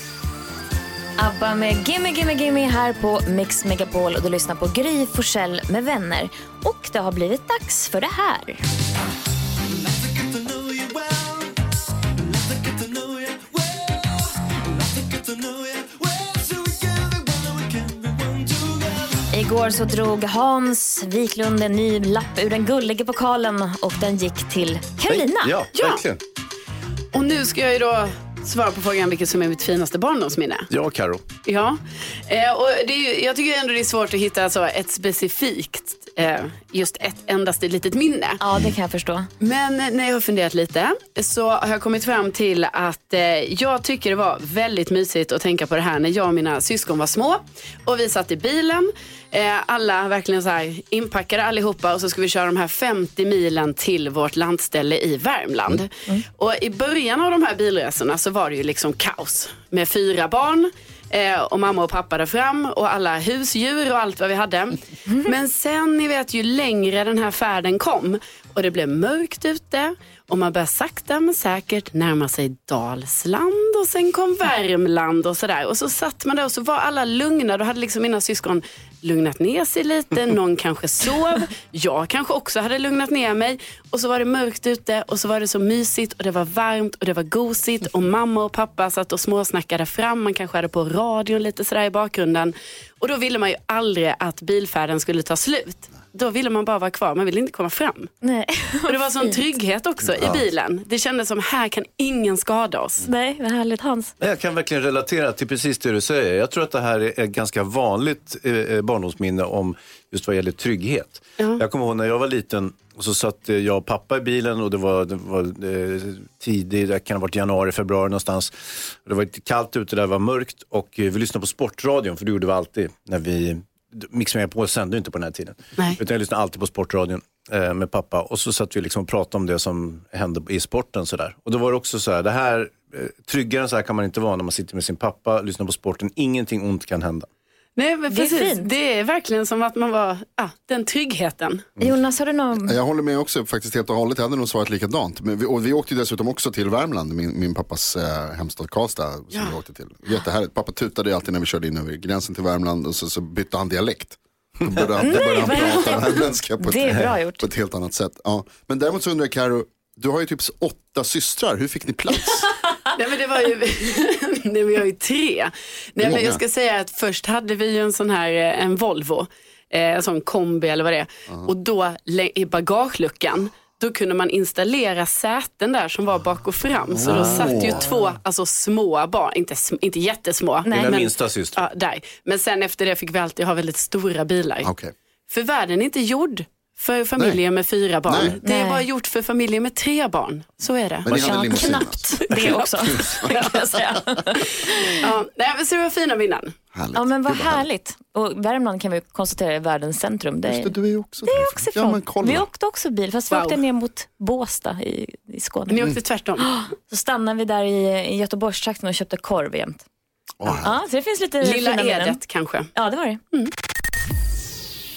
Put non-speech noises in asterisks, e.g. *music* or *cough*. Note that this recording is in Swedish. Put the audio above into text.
ABBA med Gimme Gimme Gimme här på Mix Megapol och du lyssnar på Gry Forssell med vänner. Och det har blivit dags för det här. Igår så drog Hans Wiklund en ny lapp ur den gulliga pokalen och den gick till Carolina. Ja, Ja. verkligen. Och nu ska jag ju då svara på frågan vilket som är mitt finaste barndomsminne. Ja, Karo. Ja, eh, och det är ju, jag tycker ändå det är svårt att hitta alltså, ett specifikt, eh, just ett endaste litet minne. Ja, det kan jag förstå. Men när jag har funderat lite så har jag kommit fram till att eh, jag tycker det var väldigt mysigt att tänka på det här när jag och mina syskon var små och vi satt i bilen. Eh, alla verkligen så här inpackade allihopa och så skulle vi köra de här 50 milen till vårt landställe i Värmland. Och i början av de här bilresorna så var det ju liksom kaos med fyra barn. Eh, och mamma och pappa där fram och alla husdjur och allt vad vi hade. Men sen, ni vet, ju längre den här färden kom och det blev mörkt ute och man började sakta men säkert närma sig Dalsland och sen kom Värmland och sådär. Och så satt man där och så var alla lugna. Då hade liksom mina syskon lugnat ner sig lite. *laughs* Någon kanske sov. Jag kanske också hade lugnat ner mig. Och så var det mörkt ute och så var det så mysigt och det var varmt och det var gosigt. Och mamma och pappa satt och småsnackade fram. Man kanske hade på radion lite sådär i bakgrunden. Och då ville man ju aldrig att bilfärden skulle ta slut. Då ville man bara vara kvar, man ville inte komma fram. Nej. Och det var sån trygghet också i bilen. Det kändes som här kan ingen skada oss. Nej, vad härligt Hans. Jag kan verkligen relatera till precis det du säger. Jag tror att det här är ett ganska vanligt eh, barndomsminne om just vad gäller trygghet. Jag kommer ihåg när jag var liten och så satt eh, jag och pappa i bilen och det var, det var eh, tidigt, det kan ha varit januari, februari någonstans. Det var lite kallt ute, där det var mörkt och eh, vi lyssnade på Sportradion för det gjorde vi alltid när vi Mix på sände inte på den här tiden. Nej. Utan jag lyssnade alltid på Sportradion eh, med pappa och så satt vi liksom och pratade om det som hände i sporten. Sådär. Och då var det också så här, det här, eh, tryggare än så här kan man inte vara när man sitter med sin pappa, lyssnar på sporten, ingenting ont kan hända. Nej, men Det är precis. fint. Det är verkligen som att man var, ah, den tryggheten. Jonas, har du någon... Jag håller med också faktiskt helt och hållet. Jag hade nog svarat likadant. Men vi, och vi åkte dessutom också till Värmland, min, min pappas eh, hemstad Karlstad. Som vi åkte till. Jättehärligt. Pappa tutade alltid när vi körde in över gränsen till Värmland och så, så bytte han dialekt. Då började han, då började han prata värmländska på, Det är bra ett- gjort. på ett helt annat sätt. Ja. Men däremot så undrar jag Karo, du har ju typ åtta systrar, hur fick ni plats? *laughs* Nej men det var ju, *laughs* nej, vi har ju tre. Nej, men jag ska säga att först hade vi ju en sån här, eh, en Volvo, eh, en sån kombi eller vad det är. Och då i bagageluckan, då kunde man installera säten där som var bak och fram. Så då satt ju två alltså, små barn, inte, inte jättesmå. Dina men, minsta systrar. ja, där. men sen efter det fick vi alltid ha väldigt stora bilar. Okej. För världen är inte gjord för familjer med fyra barn. Nej. Det är Nej. bara gjort för familjer med tre barn. Så är det. Men ni hade Ja, limousin alltså. knappt det också. *laughs* kan jag säga. Ja, nej, men så det var fina minnen. Härligt. Ja men vad härligt. Och Värmland kan vi konstatera är världens centrum. Det Just det, är, du är också det är också Ja men kolla. vi åkte också bil fast vi Wow. åkte ner mot Båstad i, i Skåne. Ni åkte tvärtom. *gasps* Så stannade vi där i, i Göteborgstrakten och köpte korv jämt. Åh, Ja, så det finns lite Lilla. Edet kanske. Ja det var det.